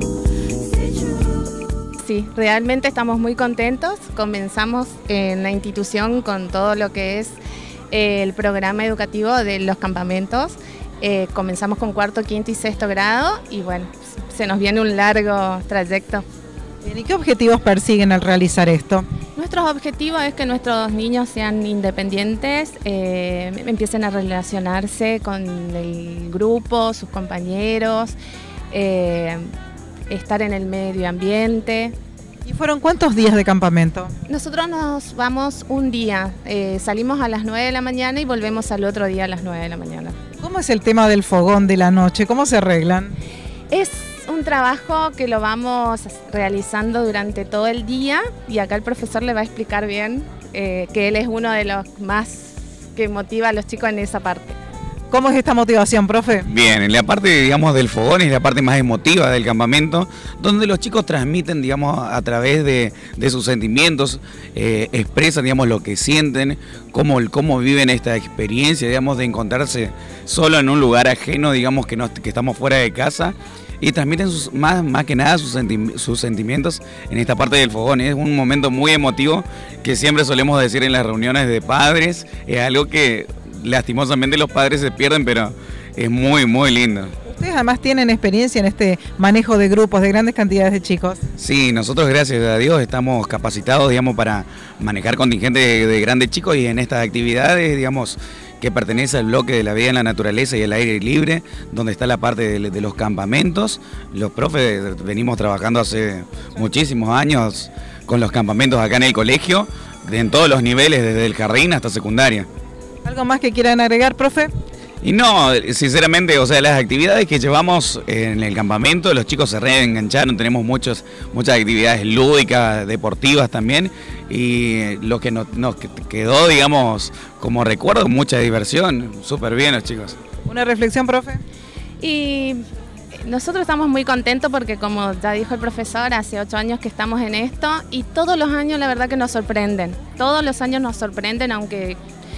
Sí, realmente estamos muy contentos. Comenzamos en la institución con todo lo que es el programa educativo de los campamentos. Eh, comenzamos con cuarto, quinto y sexto grado y bueno, se nos viene un largo trayecto. ¿Y qué objetivos persiguen al realizar esto? Nuestros objetivos es que nuestros niños sean independientes, eh, empiecen a relacionarse con el grupo, sus compañeros, estar en el medio ambiente. ¿Y fueron cuántos días de campamento? Nosotros nos vamos un día, eh, salimos a las 9 de la mañana y volvemos al otro día a las 9 de la mañana. ¿Cómo es el tema del fogón de la noche? ¿Cómo se arreglan? Es un trabajo que lo vamos realizando durante todo el día y acá el profesor le va a explicar bien eh, que él es uno de los más que motiva a los chicos en esa parte. ¿Cómo es esta motivación, profe? Bien, en la parte, digamos, del fogón es la parte más emotiva del campamento, donde los chicos transmiten, digamos, a través de, sus sentimientos, eh, expresan, digamos, lo que sienten, cómo, cómo viven esta experiencia, digamos, de encontrarse solo en un lugar ajeno, digamos, que, no, que estamos fuera de casa y transmiten sus, más, más que nada sus, sus, sentimientos en esta parte del fogón. Es un momento muy emotivo que siempre solemos decir en las reuniones de padres. Es algo que lastimosamente los padres se pierden, pero es muy, muy lindo. Ustedes además tienen experiencia en este manejo de grupos, de grandes cantidades de chicos. Sí, nosotros gracias a Dios estamos capacitados, digamos, para manejar contingentes de, grandes chicos y en estas actividades, digamos, que pertenece al bloque de la vida en la naturaleza y el aire libre, donde está la parte de, de los campamentos. Los profes venimos trabajando hace muchísimos años con los campamentos acá en el colegio, en todos los niveles, desde el jardín hasta secundaria. ¿Algo más que quieran agregar, profe? Y no, sinceramente, o sea, las actividades que llevamos en el campamento, los chicos se reengancharon, tenemos muchos, muchas actividades lúdicas, deportivas también, y lo que nos, quedó, digamos, como recuerdo, mucha diversión, súper bien los chicos. ¿Una reflexión, profe? Y nosotros estamos muy contentos porque, como ya dijo el profesor, hace ocho años que estamos en esto y todos los años la verdad que nos sorprenden. Todos los años nos sorprenden, aunque